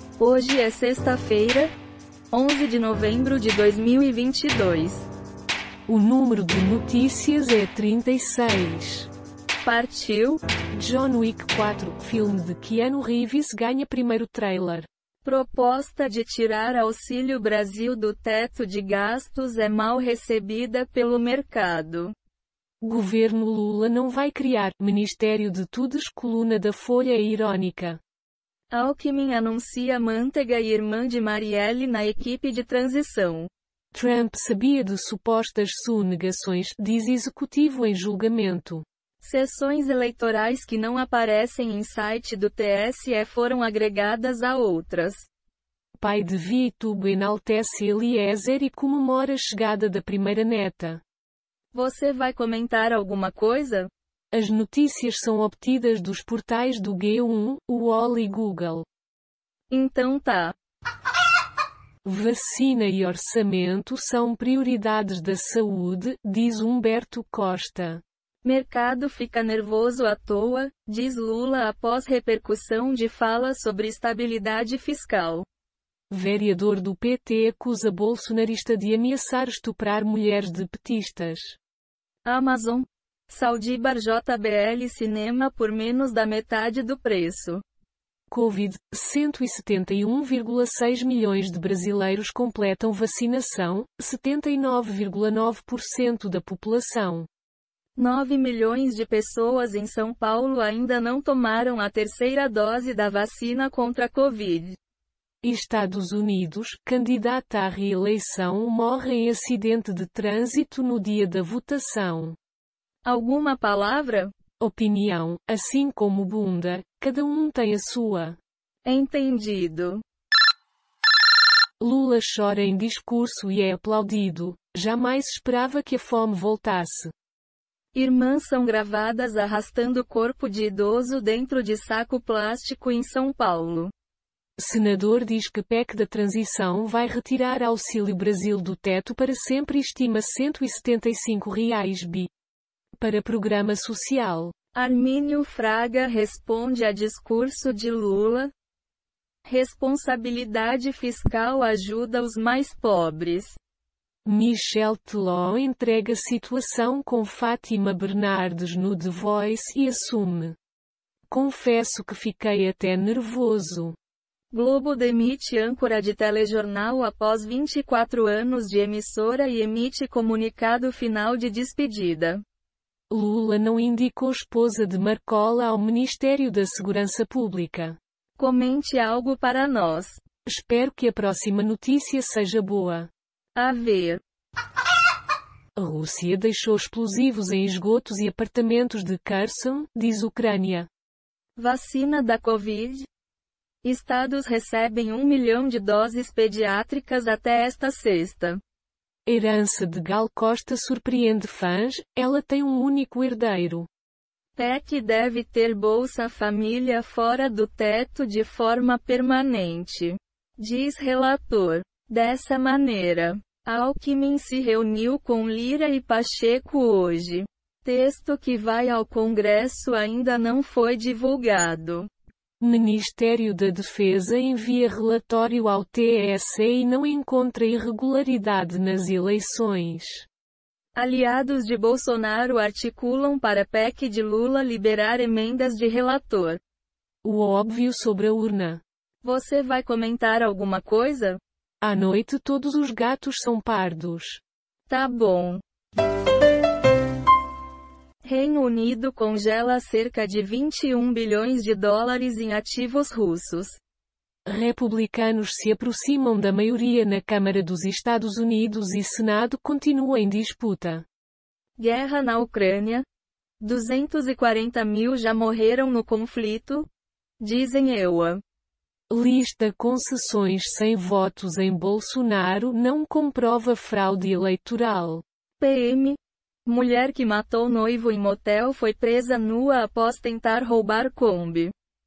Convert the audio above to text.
Hoje é sexta-feira, 11 de novembro de 2022. O número de notícias é 36. Partiu, John Wick 4, filme de Keanu Reeves ganha primeiro trailer. proposta de tirar Auxílio Brasil do teto de gastos é mal recebida pelo mercado. Governo Lula não vai criar Ministério de Tudes, coluna da Folha é Irônica. Alckmin anuncia Manteiga e irmã de Marielle na equipe de transição. Trump sabia de supostas sonegações, diz executivo em julgamento. Sessões eleitorais que não aparecem em site do TSE foram agregadas a outras. Pai de Vitubo enaltece Eliezer e comemora a chegada da primeira neta. Você vai comentar alguma coisa? As notícias são obtidas dos portais do G1, UOL e Google. Então tá. Vacina e orçamento são prioridades da saúde, diz Humberto Costa. Mercado fica nervoso à toa, diz Lula após repercussão de fala sobre estabilidade fiscal. Vereador do PT acusa bolsonarista de ameaçar estuprar mulheres de petistas. Amazon. Saudibar JBL Cinema por menos da metade do preço. Covid: 171,6 milhões de brasileiros completam vacinação, 79,9% da população. 9 milhões de pessoas em São Paulo ainda não tomaram a terceira dose da vacina contra a Covid. Estados Unidos, candidata à reeleição morre em acidente de trânsito no dia da votação. Alguma palavra? Opinião, assim como bunda, cada um tem a sua. Entendido. Lula chora em discurso e é aplaudido. Jamais esperava que a fome voltasse. Irmãs são gravadas arrastando corpo de idoso dentro de saco plástico em São Paulo. Senador diz que PEC da transição vai retirar auxílio Brasil do teto para sempre e estima R$ 175 reais bi. Para programa social. Armínio Fraga responde a discurso de Lula. Responsabilidade fiscal ajuda os mais pobres. Michel Teló entrega situação com Fátima Bernardes no The Voice e assume. Confesso que fiquei até nervoso. Globo demite âncora de telejornal após 24 anos de emissora e emite comunicado final de despedida. Lula não indicou esposa de Marcola ao Ministério da Segurança Pública. Comente algo para nós. Espero que a próxima notícia seja boa. A ver. A Rússia deixou explosivos em esgotos e apartamentos de Kherson, diz Ucrânia. Vacina da Covid. Estados recebem 1 milhão de doses pediátricas até esta sexta. Herança de Gal Costa surpreende fãs, ela tem um único herdeiro. PEC deve ter Bolsa Família fora do teto de forma permanente. Diz relator. Dessa maneira, Alckmin se reuniu com Lira e Pacheco hoje. Texto que vai ao Congresso ainda não foi divulgado. Ministério da Defesa envia relatório ao TSE e não encontra irregularidade nas eleições. Aliados de Bolsonaro articulam para PEC de Lula liberar emendas de relator. O óbvio sobre a urna. Você vai comentar alguma coisa? À noite todos os gatos são pardos. Tá bom. Reino Unido congela cerca de 21 bilhões de dólares em ativos russos. Republicanos se aproximam da maioria na Câmara dos Estados Unidos e Senado continua em disputa. Guerra na Ucrânia. 240 mil já morreram no conflito? Dizem EUA. Lista concessões sem votos em Bolsonaro não comprova fraude eleitoral. PM. Mulher que matou noivo em motel foi presa nua após tentar roubar Kombi.